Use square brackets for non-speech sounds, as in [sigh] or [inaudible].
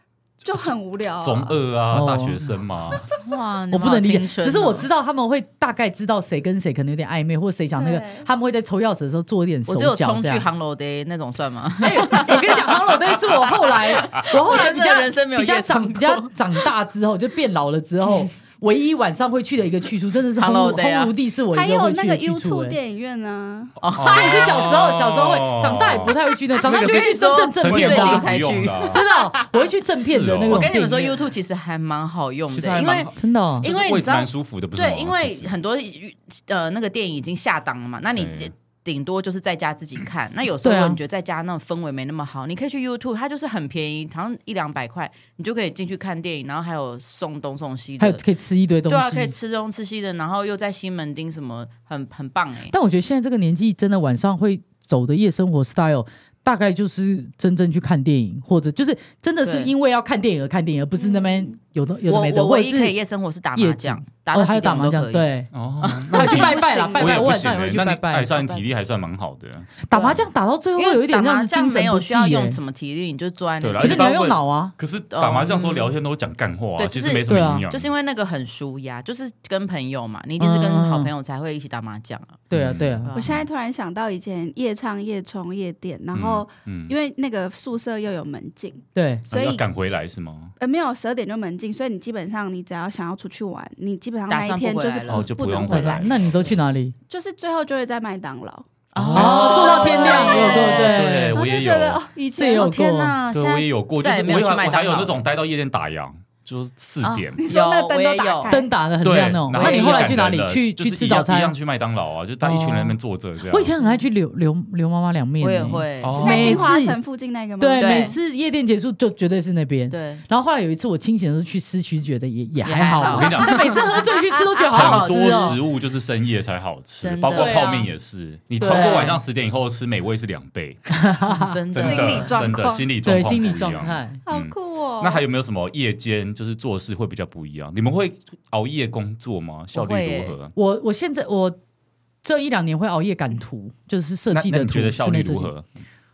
就很无聊啊，中二啊，哦大学生嘛，哇，嗯我不能理解，只是哦我知道，道他们会大概知道谁跟谁可能有点暧昧，或者谁想那个对，他们会在抽钥匙的时候做一点手我只有脚冲这去样。航楼的那种算 [laughs] 吗？哎，我跟你讲，航楼灯是我后来，我后来比我真较的人生没有比较夜唱长过比较长大之后，就变老了之后，唯一晚上会去的一个去处，真的是 Hello 烘炉 Day 啊烘炉地是我还一个有会那去个的去 U 处、 Two 欸。电影院呢、哦他也是小时候，小时候哦会，长大也不太会去那，长大就会去正正正成片年我的就最近才啊，不用去了 [laughs] 啊真的哦，我会去正片的那是哦种我跟你们说电影院，YouTube 其实还蛮好用其实的，还因蛮为好真的哦，就是因为会你知道蛮舒服的，不是吗对，因为其实很多呃那个电影已经下档了嘛，那对你顶多就是在家自己看。那有时对啊候你觉得在家那种氛围没那么好，你可以去 YouTube，它就是很便宜，好像一两百块，你就可以进去看电影，然后还有送东送西还有的，可以吃一堆东对西，啊，可以吃东吃西的，然后又在西门町什么，很很棒哎、但我觉得现在这个年纪，真的晚上会走的夜生活 style，大概就是真正去看电影，或者就是真的是对因为要看电影而看电影，而不是那边有的有的我没的，我或唯者一是可以夜生活是打麻夜将景，打哦到还有几打点我麻都将，可以。对，哦，还那有去你拜拜啦，我 [laughs] 拜我拜，也我不晚行上也欸会去那拜你拜爱。上体力还算蛮好的，打麻将打到最后啊因会为有一点打这样麻子将精没神有不需济要欸，用什么体力，你就坐在对啦那可里是而且你大要部用分脑啊，可是打麻将的时候聊天都讲干话啊，哦对其就是实没什么营养，就是因为那个很舒压，就是跟朋友嘛，你一定是跟嗯好朋友才会一起打麻将啊。对啊嗯对啊，我现在突然想到以前夜唱、夜冲、夜店，然嗯后嗯因为那个宿舍又有门禁，对，所要以赶回来是吗？呃没有十二点就门禁，所以你基本上你只要想要出去玩，你基本上打那一算不天回就来是了哦就不不用能回回来来，那你都去哪里？就是最后就会在麦当劳。啊哦，做到天亮了，对不对，对？我我也就有觉，得哦，以这也前有我过天啊哪，对现我在 [laughs] 也有过，就是再也我没有有去麦我当劳还有那种待到夜店打烊，就是四点。你说那有灯我也都有打开，灯打哦的很对，亮那种。然那后你就后来赶去哪人里？了去就去是吃一样早一样啊餐？去麦当劳啊，就大一群人在那边坐着这样。我以前很爱去刘刘刘妈妈凉面，欸我也。会，哦是在金华每次城附近那个吗？对，对每次夜店结束就绝对是那边。 [laughs] 对，然后后来有一次我清醒的时候去市区，觉得也也也还还好好 [laughs] 我。跟你讲，但每次喝醉去吃都觉得好好很吃多哦食。物就是深夜才好吃，真的包括对啊泡面也是。你超过晚上十点以后吃，美味是两倍，嗯真的真的心理状真的况心理状对，况心理不一状样态。好嗯酷哦。？那还有没有什么夜间就是做事会比较不一样？你们会熬夜工作吗？效我会率耶如何？我我现在我这一两年会熬夜赶图，就是设那计那的你图，觉得效室率内设如计。何？